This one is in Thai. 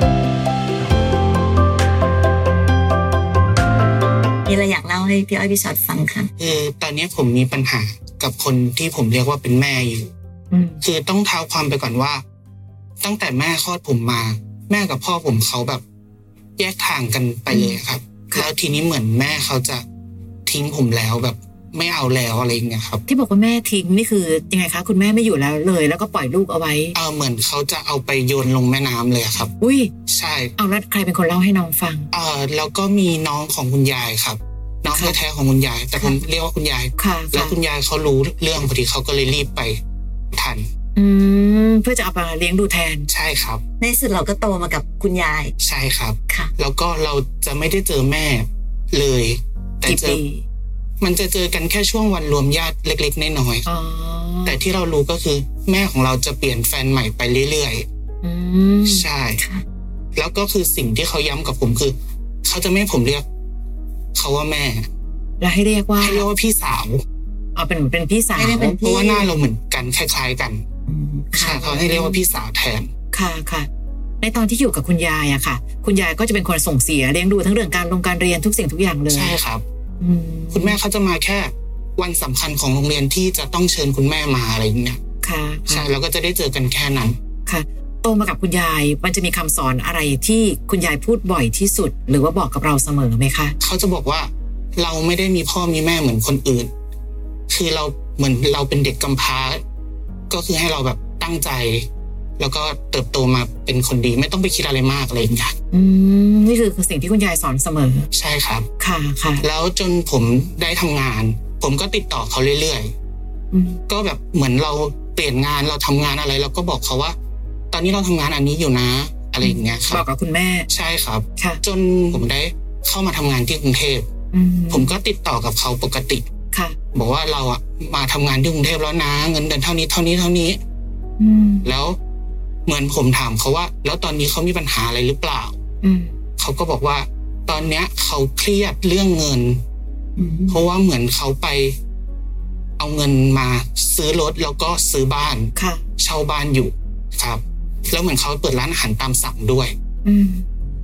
มีอะไรอยากเล่าให้พี่อ้อยพี่ชอตฟังค่ะ คือตอนนี้ผมมีปัญหากับคนที่ผมเรียกว่าเป็นแม่อยู่ อืม คือต้องเท้าความไปก่อนว่า ตั้งแต่แม่คลอดผมมา แม่กับพ่อผมเขาแบบ แยกทางกันไปเลยครับ ค่ะ แล้วทีนี้เหมือนแม่เขาจะทิ้งผมแล้วแบบไม่เอาแล้วอะไรอย่างเงี้ยครับ ที่บอกว่าแม่ทิ้งนี่คือยังไงคะ คุณแม่ไม่อยู่แล้วเลย แล้วก็ปล่อยลูกเอาไว้ เออเหมือนเขาจะเอาไปโยนลงแม่น้ำเลยอะครับ อุ้ย ใช่ เอาแล้วใครเป็นคนเล่าให้น้องฟัง เออแล้วก็มีน้องของคุณยายครับ น้อง ค่ะ แท้ๆของคุณยาย แต่ผม ค่ะ เรียกว่าคุณยาย ค่ะ แล้ว ค่ะ คุณยายเขารู้เรื่องพอดีเขาก็เลยรีบไปทัน อืมเพื่อจะเอามาเลี้ยงดูแทน ใช่ครับ ในที่สุดเราก็โตมากับคุณยาย ใช่ครับ ค่ะ แล้วก็เราจะไม่ได้เจอแม่เลย แต่ กี่ เจอ ปี มันจะเจอกันแค่ช่วงวันรวมญาติเล็กๆน้อย อ๋อ ๆแต่ที่เรารู้ก็คือ แม่ของเราจะเปลี่ยนแฟนใหม่ไปเรื่อย อืม ๆ ใช่ ค่ะ แล้วก็คือสิ่งที่เขาย้ำกับผมคือ เขาจะไม่ให้ผมเรียกเขาว่าแม่ แล้วให้เรียกว่า ให้เรียกว่าพี่สาว เอาเป็นเป็นพี่สาว ไม่ได้เป็น เพราะว่าหน้าเราเหมือนกันคล้าย ๆ กัน อืม ใช่เขาให้เรียกว่าพี่สาวแทน ค่ะค่ะ ในตอนที่อยู่กับคุณยายอะค่ะ คุณยายก็จะเป็นคนส่งเสียเลี้ยงดูทั้งเรื่องการลงการเรียนทุกสิ่งทุกอย่างเลย ใช่ครับ อืม คุณแม่เขาจะมาแค่วันสำคัญของโรงเรียนที่จะต้องเชิญคุณแม่มาอะไรอย่างเงี้ย ค่ะ ใช่ ค่ะ เราก็จะได้เจอกันแค่นั้น ค่ะ โตมากับคุณยายมันจะมีคำสอนอะไรที่คุณยายพูดบ่อยที่สุด หรือว่าบอกกับเราเสมอไหมคะ เขาจะบอกว่าเราไม่ได้มีพ่อมีแม่เหมือนคนอื่น คือเราเหมือนเราเป็นเด็กกำพร้า ก็คือให้เราแบบตั้งใจ แล้วก็เติบโตมาเป็นคนดี ไม่ต้องไปคิดอะไรมากอะไรอย่างเงี้ย อืมนี่คือสิ่งที่คุณยายสอนเสมอ ใช่ครับ ค่ะค่ะ แล้วจนผมได้ทำงาน ผมก็ติดต่อเขาเรื่อย อืม ๆ ก็แบบเหมือนเราเปลี่ยนงานเราทำงานอะไรเราก็บอกเขาว่า ตอนนี้เราทำงานอันนี้อยู่นะ อะไรอย่างเงี้ยครับ บ อกกับคุณแม่ ใช่ครับ ค่ะ จนผมได้เข้ามาทำงานที่กรุงเทพ อื ผมก็ติดต่อกับเขาปกติ ค่ะ บอกว่าเราอะมาทำงานที่กรุงเทพแล้วนะเงินเดือนเท่านี้เท่านี้เท่านี้ อืม แล้วเหมือนผมถามเขาว่า แล้วตอนนี้เขามีปัญหาอะไรหรือเปล่า อืม เขาก็บอกว่า ตอนเนี้ยเขาเครียดเรื่องเงิน อืม เพราะว่าเหมือนเขาไป เอาเงินมาซื้อรถแล้วก็ซื้อบ้าน ค่ะ เช่าบ้านอยู่ครับ แล้วเหมือนเขาเปิดร้านอาหารตามสั่งด้วย อืม